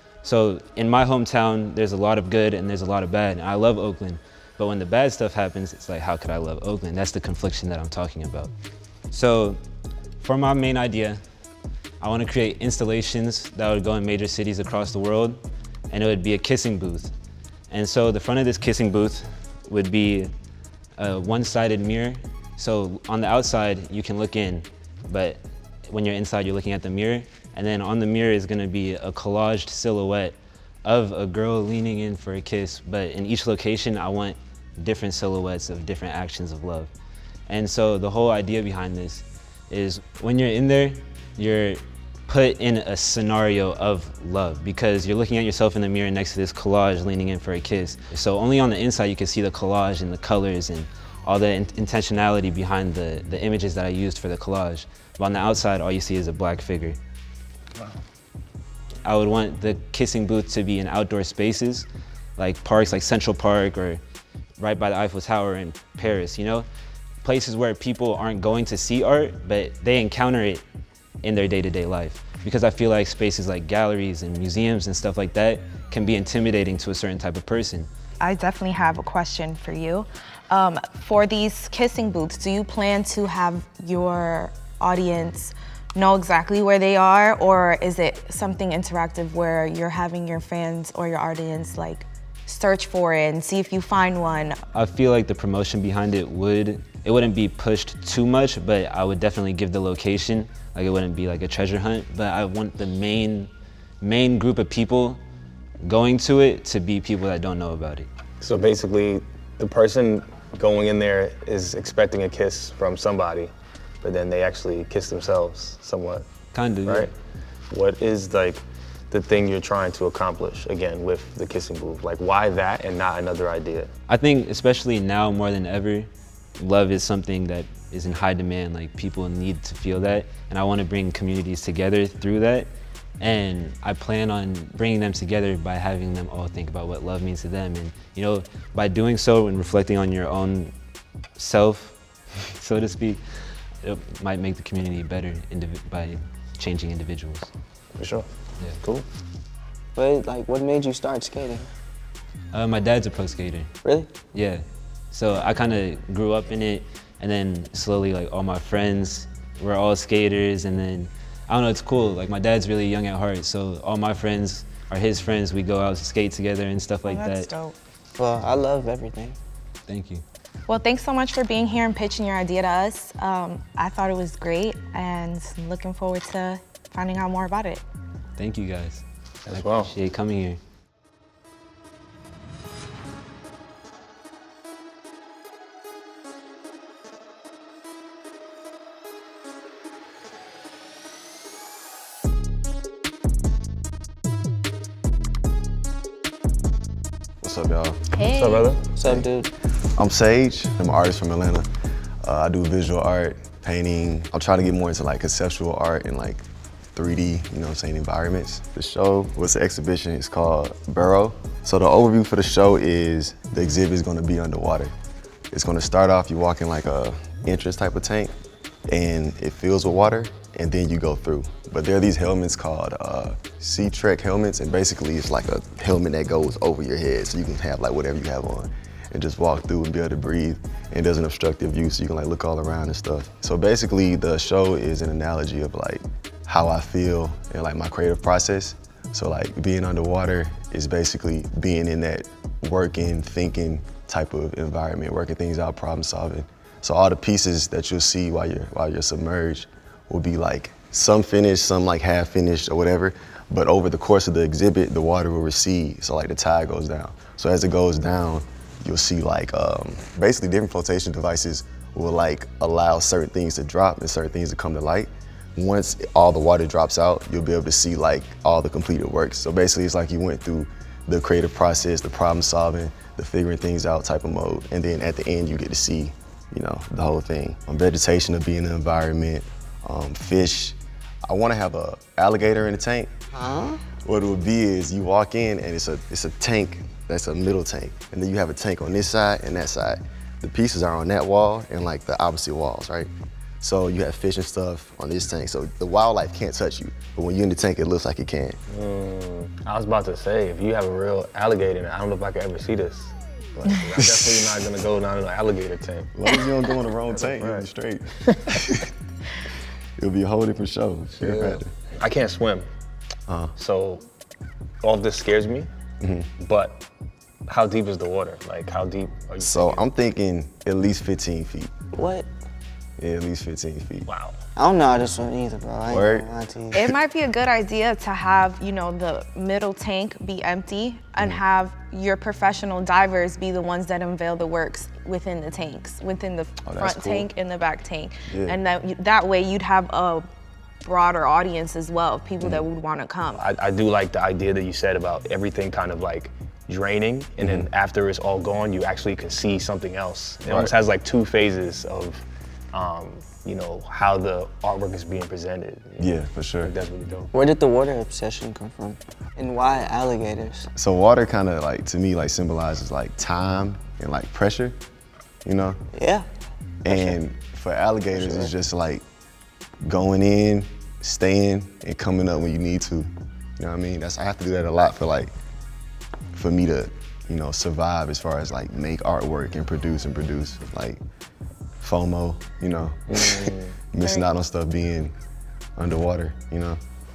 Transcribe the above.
So in my hometown, there's a lot of good and there's a lot of bad. And I love Oakland. But when the bad stuff happens, it's like, how could I love Oakland? That's the confliction that I'm talking about. So for my main idea, I want to create installations that would go in major cities across the world, and it would be a kissing booth. And so the front of this kissing booth would be a one-sided mirror. So on the outside, you can look in, but when you're inside, you're looking at the mirror. And then on the mirror is gonna be a collaged silhouette of a girl leaning in for a kiss. But in each location, I want different silhouettes of different actions of love. And so the whole idea behind this is when you're in there, you're put in a scenario of love because you're looking at yourself in the mirror next to this collage leaning in for a kiss. So only on the inside you can see the collage and the colors and all the in intentionality behind the, the images that I used for the collage. But on the outside, all you see is a black figure. Wow. I would want the kissing booth to be in outdoor spaces, like parks like Central Park or right by the Eiffel Tower in Paris, you know? Places where people aren't going to see art, but they encounter it in their day-to-day -day life. Because I feel like spaces like galleries and museums and stuff like that can be intimidating to a certain type of person. I definitely have a question for you. Um, for these kissing booths, do you plan to have your audience know exactly where they are or is it something interactive where you're having your fans or your audience like search for it and see if you find one? I feel like the promotion behind it would, it wouldn't be pushed too much, but I would definitely give the location. Like it wouldn't be like a treasure hunt, but I want the main, main group of people going to it to be people that don't know about it. So basically, the person going in there is expecting a kiss from somebody, but then they actually kiss themselves somewhat. Kind of, right? Yeah. What is like the thing you're trying to accomplish again with the kissing booth? Like why that and not another idea? I think especially now more than ever, love is something that is in high demand. Like people need to feel that. And I want to bring communities together through that. And I plan on bringing them together by having them all think about what love means to them. And, you know, by doing so and reflecting on your own self, so to speak, it might make the community better by changing individuals. For sure. Yeah. Cool. But like, what made you start skating? Uh, my dad's a pro skater. Really? Yeah. So I kind of grew up in it, and then slowly, like all my friends were all skaters, and then I don't know, it's cool. Like my dad's really young at heart, so all my friends are his friends. We go out to skate together and stuff like oh, that's that. dope. Well, I love everything. Thank you. Well, thanks so much for being here and pitching your idea to us. Um, I thought it was great, and looking forward to finding out more about it. Thank you guys. As I well. appreciate coming here. What's up, y'all? Hey. What's up, brother? What's up, dude? I'm Sage. I'm an artist from Atlanta. Uh, I do visual art, painting. I'm trying to get more into like conceptual art and like 3D, you know I'm saying, environments. The show was the exhibition. It's called Burrow. So the overview for the show is the exhibit is gonna be underwater. It's gonna start off, you walk in like a entrance type of tank and it fills with water and then you go through. But there are these helmets called uh, Sea Trek helmets and basically it's like a helmet that goes over your head so you can have like whatever you have on and just walk through and be able to breathe and doesn't obstruct your view so you can like look all around and stuff. So basically the show is an analogy of like how I feel and like my creative process. So like being underwater is basically being in that working, thinking type of environment, working things out, problem solving. So all the pieces that you'll see while you're while you're submerged will be like some finished, some like half finished or whatever. But over the course of the exhibit, the water will recede. So like the tide goes down. So as it goes down, you'll see like um, basically different flotation devices will like allow certain things to drop and certain things to come to light. Once all the water drops out, you'll be able to see like all the completed works. So basically it's like you went through the creative process, the problem solving, the figuring things out type of mode. And then at the end you get to see, you know, the whole thing. Um, vegetation will be in the environment, um, fish. I wanna have a alligator in the tank. Huh? What it would be is you walk in and it's a it's a tank that's a middle tank, and then you have a tank on this side and that side. The pieces are on that wall and like the opposite walls, right? So you have fish and stuff on this tank. So the wildlife can't touch you, but when you're in the tank, it looks like it can. Mm, I was about to say, if you have a real alligator, I don't know if I could ever see this. Like, I'm definitely not gonna go down in an alligator tank. As long as you don't go in the wrong tank, you'll be Right. straight. It'll be a whole different show. Yeah. I can't swim, Uh, so all this scares me. Mm-hmm. But how deep is the water? Like, how deep are you? so thinking? I'm thinking at least 15 feet. What? Yeah, at least 15 feet. wow. I don't know how to swim either, bro. I Word. gonna lie to you. It might be a good idea to have, you know, the middle tank be empty and mm. have your professional divers be the ones that unveil the works within the tanks, within the Oh, front cool. tank and the back tank. Yeah. And that, that way you'd have a broader audience as well, of people mm. that would want to come. I, I do like the idea that you said about everything kind of like draining, and then mm-hmm. after it's all gone, you actually can see something else. It almost has like two phases of, um, you know, how the artwork is being presented. Yeah, for sure. think that's really dope. Where did the water obsession come from? And why alligators? So water kind of like to me like symbolizes like time and like pressure, you know. Yeah. And for alligators, it's just like going in, staying, and coming up when you need to. You know what I mean? That's I have to do that a lot for like for me to, you know, survive as far as like make artwork and produce and produce. Like FOMO, you know, mm. missing out on stuff being underwater, you know.